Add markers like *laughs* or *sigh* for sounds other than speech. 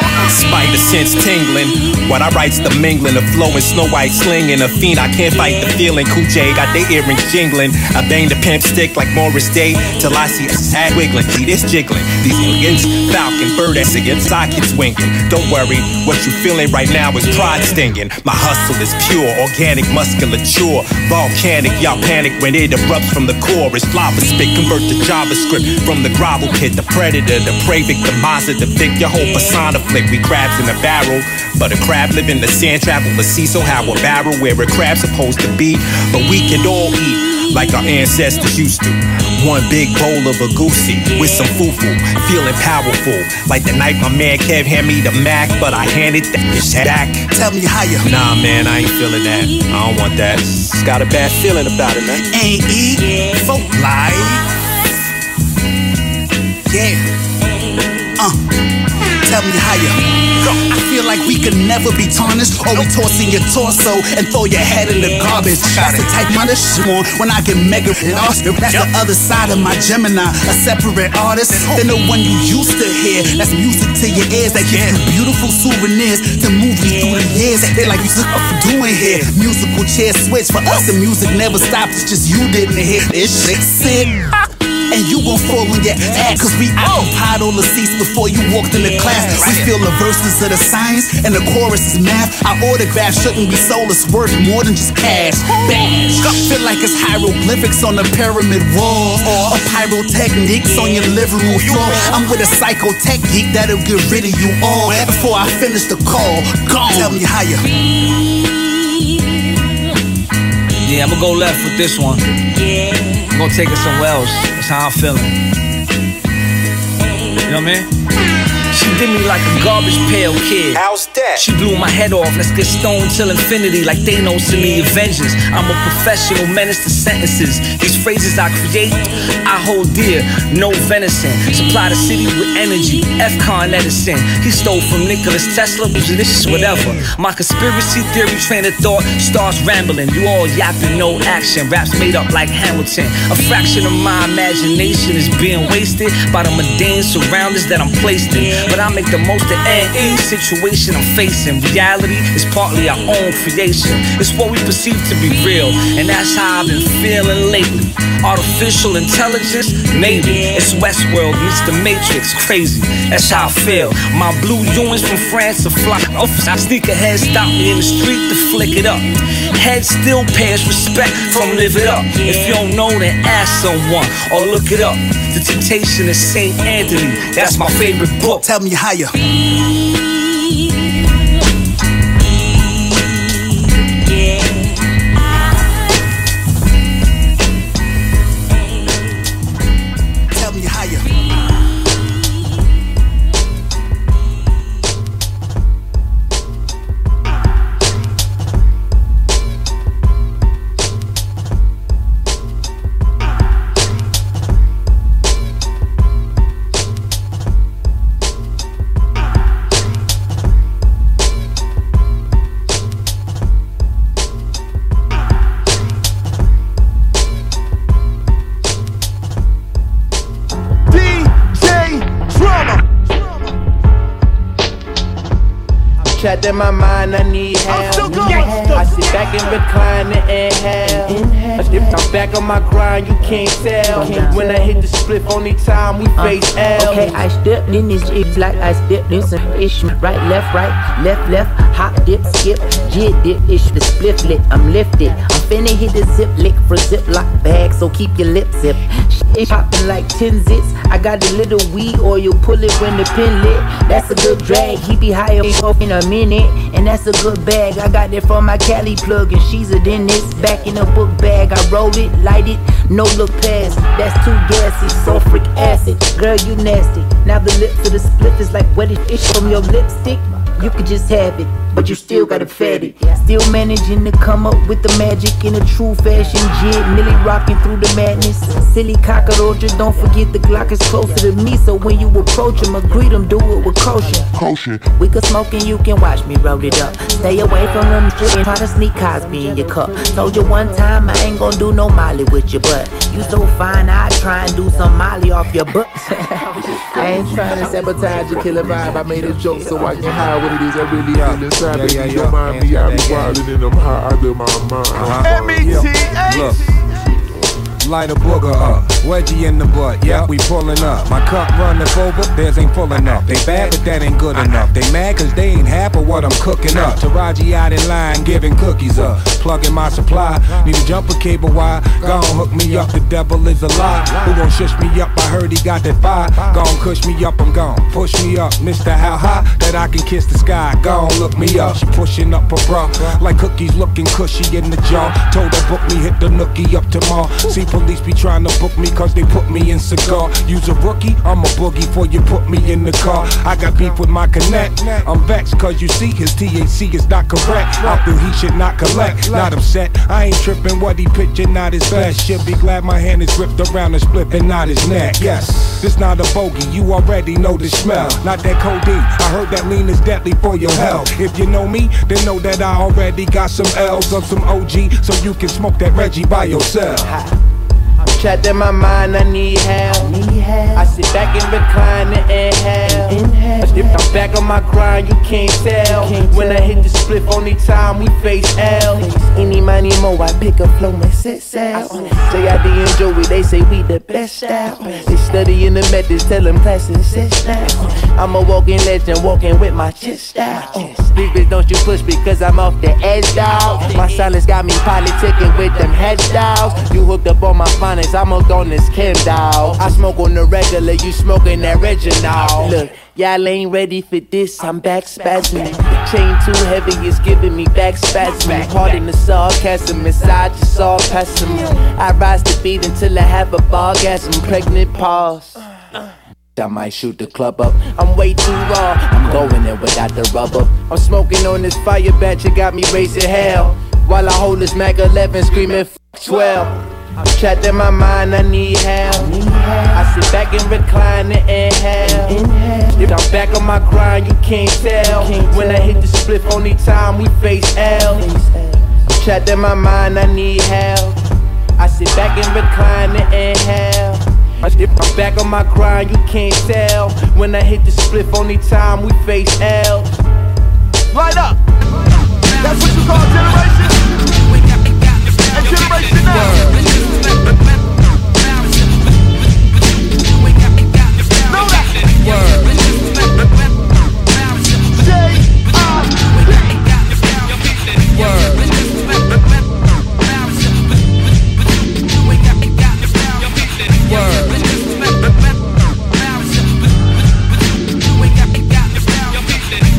Spider sense tingling. What I write's the mingling, the flow and snow white slinging. A fiend, I can't fight the feeling. Cool J got their earrings jingling. I bang the pimp stick like Morris Day till I see a sad wiggling. See this jiggling. These aliens, falcon, bird ass against sockets winging. Don't worry, what you feeling right now is pride stinging. My hustle is pure, organic musculature, volcanic. Y'all panic when it erupts from the core. It's lava spit, convert to JavaScript from the grovel pit. The predator, the prey victimizer, the vic. Your whole persona flip. We crabs in a barrel, but a crab live in the sand, travel the sea. So how a barrel where a crab's supposed to be? But we can all eat like our ancestors used to. One big bowl of a goosey with some fufu, feeling powerful. Like the night my man Kev hand me the Mac, but I handed that bitch back. Tell me how you. Nah, man, I ain't feeling that. I don't want that. It's got a bad feeling about it, man. Ain't eat for life. Yeah. Uh. Me you. I feel like we could never be tarnished. Or we tossing your torso and throw your head in the garbage. That's the type of shit on when I get mega lost. That's the other side of my Gemini, a separate artist than the one you used to hear. That's music to your ears that gives you beautiful souvenirs to move you through the years. They like you for doing here. Musical chair switch for us, the music never stops. It's just you didn't hear this shit. Sit. *laughs* And you gon' fall oh. on your ass Cause we occupied all the seats before you walked in the class. We feel the verses of the science and the chorus is math. Our autograph shouldn't be sold, it's worth more than just cash. Bash. Feel like it's hieroglyphics on the pyramid wall. Or pyrotechnics on your living room floor I'm with a psycho tech geek that'll get rid of you all Before I finish the call, gone Tell me how you Yeah, I'ma go left with this one. Yeah. I'm gonna take it somewhere else. How I'm feeling. You know what I mean? She did me like a garbage pail kid. How's that? She blew my head off. Let's get stoned till infinity, like Thanos in the Avengers. I'm a professional menace to sentences. These phrases I create, I hold dear. No venison. Supply the city with energy. F. Con Edison. He stole from Nicholas Tesla. This is whatever. My conspiracy theory train of thought starts rambling. You all yapping, no action. Raps made up like Hamilton. A fraction of my imagination is being wasted by the mundane surroundings that I'm placed in. But I make the most of any situation I'm facing. Reality is partly our own creation. It's what we perceive to be real, and that's how I've been feeling lately. Artificial intelligence, maybe. It's Westworld meets the Matrix, crazy. That's how I feel. My blue Ewins from France are fly off. I sneak ahead, stop me in the street to flick it up. Head still pays respect from live it up. If you don't know, then ask someone or look it up. The Temptation of Saint Anthony, that's my favorite book. Tell me how you. I stepped in this shit like I stepped in some ish. Right, left, right, left, left, hop, dip, skip, jit, dip, ish, the split lit. I'm lifted. I'm finna hit the zip lick for ziploc bag, so keep your lip zip. Shit popping like 10 zits. I got a little weed oil, pull it when the pin lit. That's a good drag. He be high up in a minute, and that's a good bag. I got it from my Cali plug, and she's a dentist. Back in a book bag, I roll it, light it, no look past. That's too gassy, sulfuric acid. Girl, you nasty. Now the lips of the split is like wetted fish from your lipstick. You could just have it, but you still gotta fat it. Still managing to come up with the magic in a true fashion jig. Millie rocking through the madness. Silly cockroaches, don't forget the Glock is closer to me. So when you approach him, greet him, do it with caution. Caution. We could smoke and you can watch me roll it up. Stay away from them shit and try to sneak Cosby in your cup. Told you one time I ain't gonna do no Molly with your butt. You so fine, I try and do some Molly off your butt. *laughs* I ain't trying to sabotage your killer vibe. I made a joke so I can hide what it is. I really Yeah. feel inside, Yeah, baby. yeah, You yeah. Don't mind Hands me. got I be that gang. wildin' and I'm high out of my mind. Uh-huh. Look. Light a booger up, wedgie in the butt, yeah, we pulling up. My cup running over, theirs ain't full enough. They bad, but that ain't good enough. They mad cause they ain't happy what I'm cooking up. Taraji out in line, giving cookies up. Plugging my supply, need a jumper cable wire. Gon' hook me up, the devil is a lie. Who gon' shush me up? I heard he got that fire. Gon' cush me up, I'm gone. Push me up, Mr. How high that I can kiss the sky. Gon' look me up, she pushing up her bra. Like cookies looking cushy in the jar. Told her book me, hit the nookie up tomorrow. See police be trying to book me cause they put me in cigar. Use a rookie, I'm a boogie before you put me in the car. I got beef with my connect. I'm vexed cause you see his THC is not correct. I feel he should not collect, not upset. I ain't tripping what he pitching, not his best. Should be glad my hand is gripped around the split and not his neck. Yes, this not a bogey, you already know the smell. Not that codeine, I heard that lean is deadly for your health. If you know me, then know that I already got some L's of some OG, so you can smoke that Reggie by yourself. Trapped in my mind, I need help. I sit back and recline and inhale. If I'm back on my grind, you can't tell. When I hit the split, only time we face L. Any money more, I pick up flow and set sail. JID and Joey, they say we the best style. They studying the methods, tell them classes sit down. I'm a walking legend, walking with my chest out. Big uh, bitch, don't you push because I'm off the edge, dog. My silence got me politicking with them head dogs. You hooked up on my I'm hooked on this dog. I smoke on the regular, you smoking that Reginald. Look, y'all ain't ready for this, I'm back spasming. Chain too heavy, it's giving me back spasming. Hard in the sarcasm, inside just all pessimism. I rise to beat until I have a bargasm. Pregnant pause. I might shoot the club up. I'm way too raw. I'm going in without the rubber. I'm smoking on this fire batch, it got me raising hell. While I hold this Mac 11 screaming F 12. I'm trapped in my mind, I need help. I sit back and recline and inhale. If I'm back on my grind, you can't tell. When I hit the split, only time we face L. I'm trapped in my mind, I need help. I sit back and recline and inhale. If I'm back on my grind, you can't tell. When I hit the split, only time we face L. Light up. That's what you call generation. And generation now. That.